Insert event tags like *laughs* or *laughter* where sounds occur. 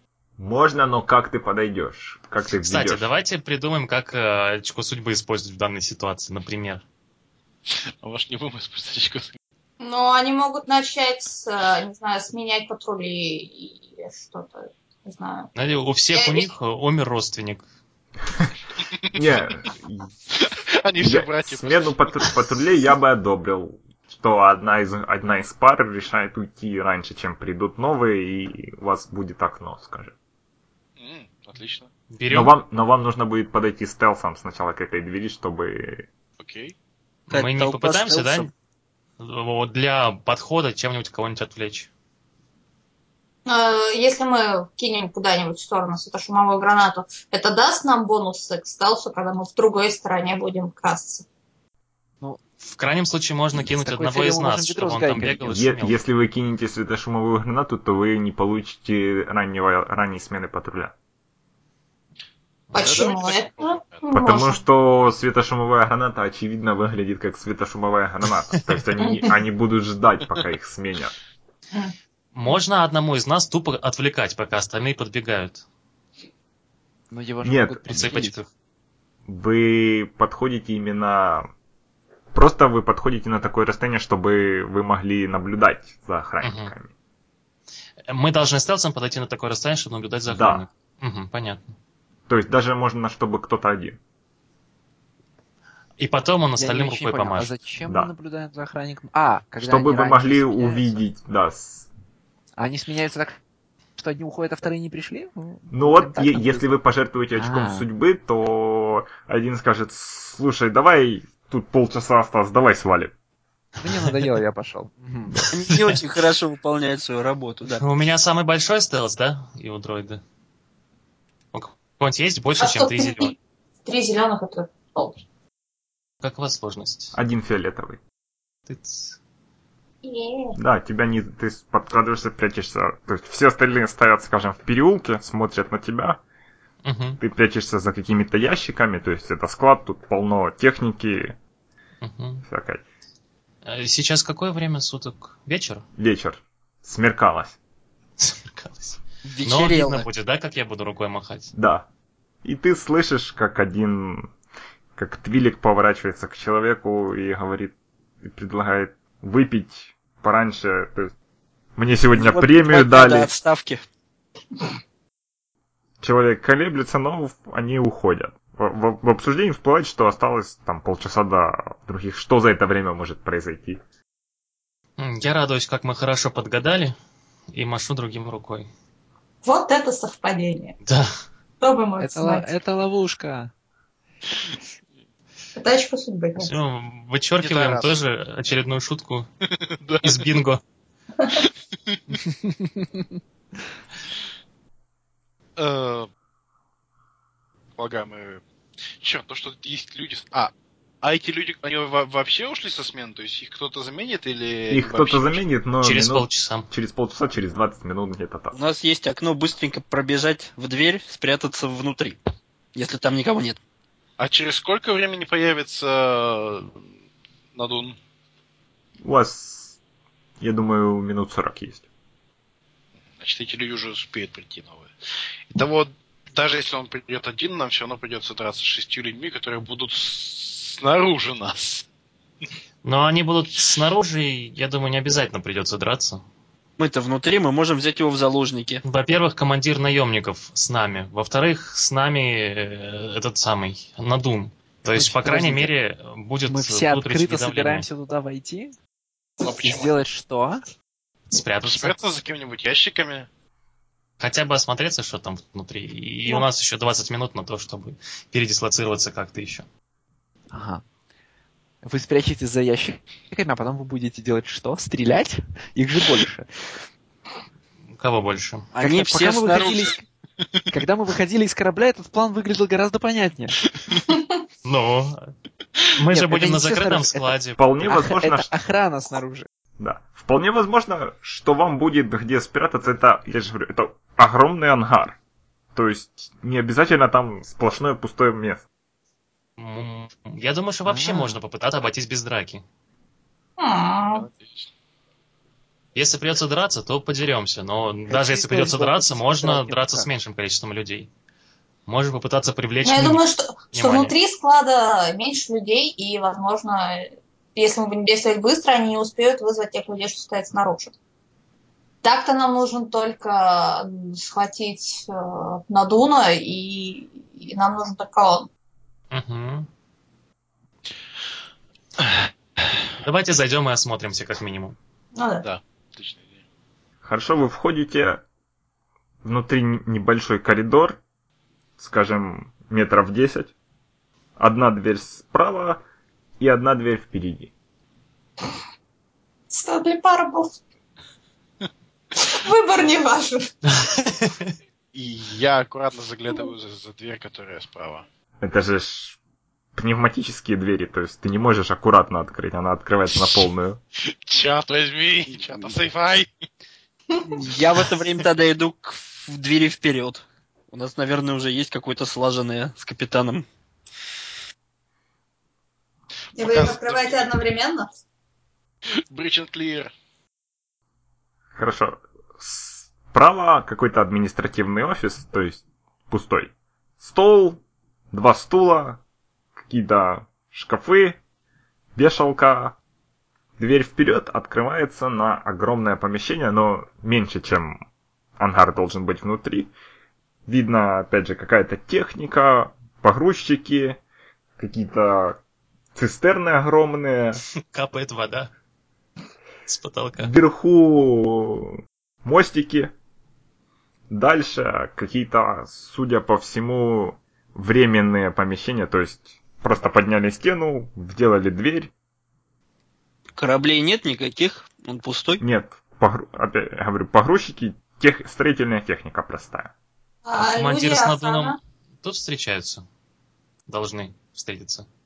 Можно, но как ты подойдешь? Как ты Кстати, введешь? давайте придумаем, как э, очко судьбы использовать в данной ситуации, например. А может, не будем использовать очко Но они могут начать, с, э, не знаю, сменять патрули и что-то, не знаю. Знаете, у всех Я- у них э, умер родственник. Не, *laughs* Они все я- братья. смену патру- патрулей я бы одобрил. Что одна из, одна из пар решает уйти раньше, чем придут новые, и у вас будет окно, скажем. М, Отлично. Но Берем. вам, но вам нужно будет подойти стелсом сначала к этой двери, чтобы... Окей. Какая-то Мы не толпа попытаемся, да? стелсом. Вот для подхода чем-нибудь кого-нибудь отвлечь. Э, Если мы кинем куда-нибудь в сторону светошумовую гранату, это даст нам бонусы к стелсу, когда мы в другой стороне будем красться? В крайнем случае можно С кинуть такой одного целью из мы нас, можем чтобы ведро с он там гайкой бегал и Е- шумел. если вы кинете светошумовую гранату, то вы не получите раннего, ранней смены патруля. Почему Да-да, это? так и Ну, можно? Потому что светошумовая граната, очевидно, выглядит как светошумовая граната. То есть они, они будут ждать, пока их сменят. Можно одному из нас тупо отвлекать, пока остальные подбегают. Но его же Нет, На могут пристрелить. цепочках. Вы подходите именно... Просто вы подходите на такое расстояние, чтобы вы могли наблюдать за охранниками. Мы должны стелсом подойти на такое расстояние, чтобы наблюдать за Да. охранником. Мгм, понятно. То есть даже можно, чтобы кто-то один. И потом он Я остальным не очень рукой понял, помашет. А зачем Да. мы наблюдаем за охранником? А, когда чтобы они вы раньше могли сменяются. увидеть, да. с- А они сменяются так, что одни уходят, а вторые не пришли? Ну, Ну вот, так е- надо если вы пожертвуете очком А. судьбы, то один скажет, слушай, давай, тут полчаса осталось, давай свалим. Мне надоело, ну, я пошел. Мгм. Они не очень хорошо выполняют свою работу, да. У меня самый большой стелс, да? И у дроида. У кого-нибудь есть больше, А чем что, три зеленых? три, три зеленых это толк. Как у вас сложность? Один фиолетовый. Тыц. Е. Да, тебя не... Ты с- подкрадываешься, прячешься. То есть все остальные стоят, скажем, в переулке, смотрят на тебя. Мгм, Ты прячешься за какими-то ящиками, то есть это склад, тут полно техники мгм. всякой. Э, Сейчас какое время суток? Вечер? *laughs* Вечер. Смеркалось. Смеркалось. Но видно Вечерело. будет, да, как я буду рукой махать? Да. И ты слышишь, как один... Как Твилик поворачивается к человеку и говорит... И предлагает выпить пораньше. То есть мне сегодня Вот премию два года дали. отставки. человек колеблется, но в- они уходят. В, в- в обсуждении всплывает, что осталось там полчаса до других. Что за это время может произойти? М, Я радуюсь, как мы хорошо подгадали и машу другим рукой. Вот это совпадение. Да. Кто бы мог Это э, ло- знать? это ловушка. Это очко судьбы. нет. Всё, Не та Вычеркиваем раз. тоже очередную шутку Да. из бинго. Э, Полагаю, мы... Черт, то, что тут есть люди... с- А, а эти люди, они во- вообще ушли со смены? То есть их кто-то заменит или... Их кто-то Э, вообще заменит, но Через минут- полчаса. через полчаса, через 20 минут где-то так. У нас есть окно быстренько пробежать в дверь, спрятаться внутри, если там никого нет. А через сколько времени появится э, Надун? У вас, я думаю, минут 40 есть. Значит, эти люди уже успеют прийти новые. Итого, даже если он придет один, нам все равно придется драться с шестью людьми, которые будут с- снаружи нас. Но они будут снаружи, и, я думаю, не обязательно придется драться. Мы-то внутри, мы можем взять его в заложники. Во-первых, командир наемников с нами. Во-вторых, с нами э, этот самый Надум. То есть, Значит, по крайней подождите. мере, будет Мы все будут открыто предъявлены. собираемся туда войти Но и почему? сделать что? спрятаться. Спрятаться Ну, за какими-нибудь ящиками. Хотя бы осмотреться, что там внутри. И Ну. у нас еще 20 минут на то, чтобы передислоцироваться как-то еще. Ага. Вы спрячетесь за ящиками, а потом вы будете делать что? Стрелять? Их же больше. Кого больше? Они Как-то все пока мы снаружи. выходили из- Когда мы выходили из корабля, этот план выглядел гораздо понятнее. Ну, мы Нет, же это будем не на все закрытом снаружи, это- складе. Вполне Ох- возможно, *laughs* это что- охрана снаружи. да. Вполне возможно, что вам будет где спрятаться. Это, я же говорю, это огромный ангар. То есть не обязательно там сплошное пустое место. М, Я думаю, что вообще А. можно попытаться обойтись без драки. я Ну. М, надеюсь. Если придется драться, то подеремся. Но даже если и придется повезло, драться, потому что можно драки драться пока. с меньшим количеством людей. Можем попытаться привлечь... Ну, я вни- думаю, что, что внимание. внутри склада меньше людей, и, возможно, если мы будем действовать быстро, они не успеют вызвать тех людей, что стоят снаружи. Так-то нам нужен только м, схватить э, Надуна, и, и нам нужен только он. Мгм. Давайте зайдем и осмотримся, как минимум. Ну да. Отличная идея. Хорошо, вы входите внутри н- небольшой коридор, скажем, метров 10. Одна дверь справа и одна дверь впереди. Стэнли Парабов. Выбор не ваш. И я аккуратно заглядываю за, за дверь, которая справа. Это же ж пневматические двери, то есть ты не можешь аккуратно открыть, она открывается на полную. Черт возьми! Черт, сейфай! Я в это время тогда иду к в двери вперед. У нас, наверное, уже есть какое-то слаженное с капитаном. И вы их открываете одновременно? Bridge and clear. Хорошо. Справа какой-то административный офис, то есть пустой. Стол, два стула, какие-то шкафы, вешалка. Дверь вперед открывается на огромное помещение, но меньше, чем ангар должен быть внутри. Видно, опять же, какая-то техника, погрузчики, какие-то цистерны огромные. Капает вода с потолка. Вверху мостики. Дальше какие-то, судя по всему, временные помещения. То есть просто подняли стену, сделали дверь. Кораблей нет никаких, он пустой. Нет, погру- опять говорю, погрузчики, тех... строительная техника простая. А командир люди с Надуном охрана? Тут встречаются. Должны встретиться.